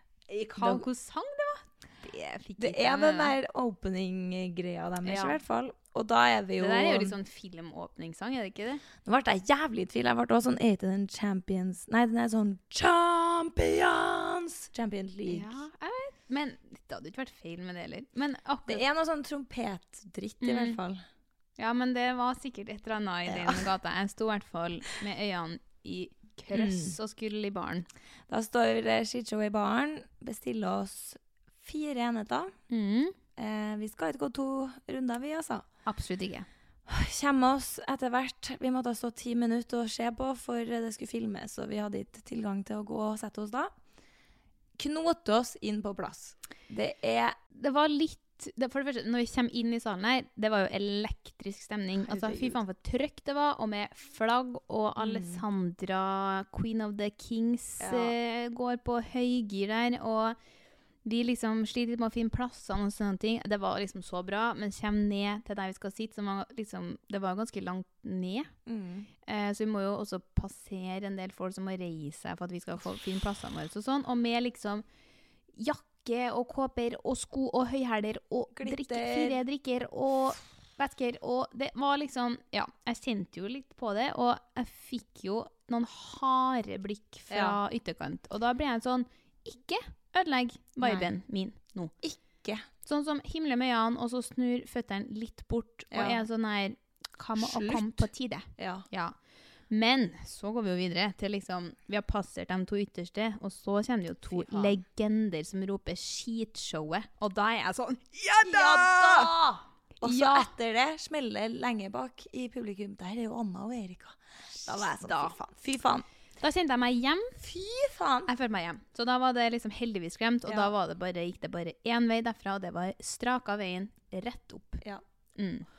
hva, Da- Hvilken sang det var? Det fikk Det ikke er jeg med den meg. der opening-greia deres, Ja. i hvert fall. Og da er vi jo, Det der er jo litt sånn filmåpningssang, er det ikke det? Nå ble jeg jævlig i tvil. Jeg ble også sånn Er ikke den Champions Nei, den er sånn Champions! Champions League. Ja, jeg vet. Men det hadde ikke vært feil med det heller. Men, Det akkurat, er noe sånn trompetdritt, i Mm. hvert fall. ja, men det var sikkert et eller annet i den gata. Jeg sto i hvert fall med øynene i krøss Mm. og skulle i baren. Da står det Shitshow i baren, bestiller oss fire enheter. Eh, vi skal ikke gå to runder, vi, altså. Absolutt ikke. Kommer oss etter hvert. Vi måtte stå ti minutter og se på, for det skulle filmes, og vi hadde ikke tilgang til å gå og sette oss da. Knote oss inn på plass. Det er det var litt det, For det første, når vi kommer inn i salen her, det var jo elektrisk stemning. Altså, Fy faen for trøkk det var, og med flagg og Alessandra, Queen of the Kings, Ja. eh, går på høygir der. Og vi liksom sliter litt med å finne plassene og sånne ting. Det var liksom så bra, men kommer ned til der vi skal sitte, som var liksom Det var ganske langt ned. Eh, så vi må jo også passere en del folk som må reise seg for at vi skal få finne plassene våre. Og sånn. Og med liksom jakke og kåper og sko og høyhæler og Glitter. drikke, fire drikker og væsker og Det var liksom Ja, jeg kjente jo litt på det, og jeg fikk jo noen harde blikk fra ytterkant. Og da ble jeg sånn Ikke ødelegg viben min nå. ikke Sånn som himler med øynene, og så snur føttene litt bort, og Ja. er sånn her Hva med å Slutt. komme på tide? Ja. Ja. Men så går vi jo videre til liksom Vi har passert de to ytterste, og så kommer det jo to faen. legender som roper 'skitshowet'. Og da er jeg sånn Ja da! Ja da! Og så Ja. etter det smeller det lenge bak i publikum. Der er jo Anna og Erika. Da var jeg sånn Fy faen. Fy faen. Da kjente jeg meg hjem. Fy faen. Jeg følte meg hjem. Så da var det liksom heldigvis glemt, og Ja. da var det bare, gikk det bare én vei derfra, og det var straka veien rett opp. Ja. Mm.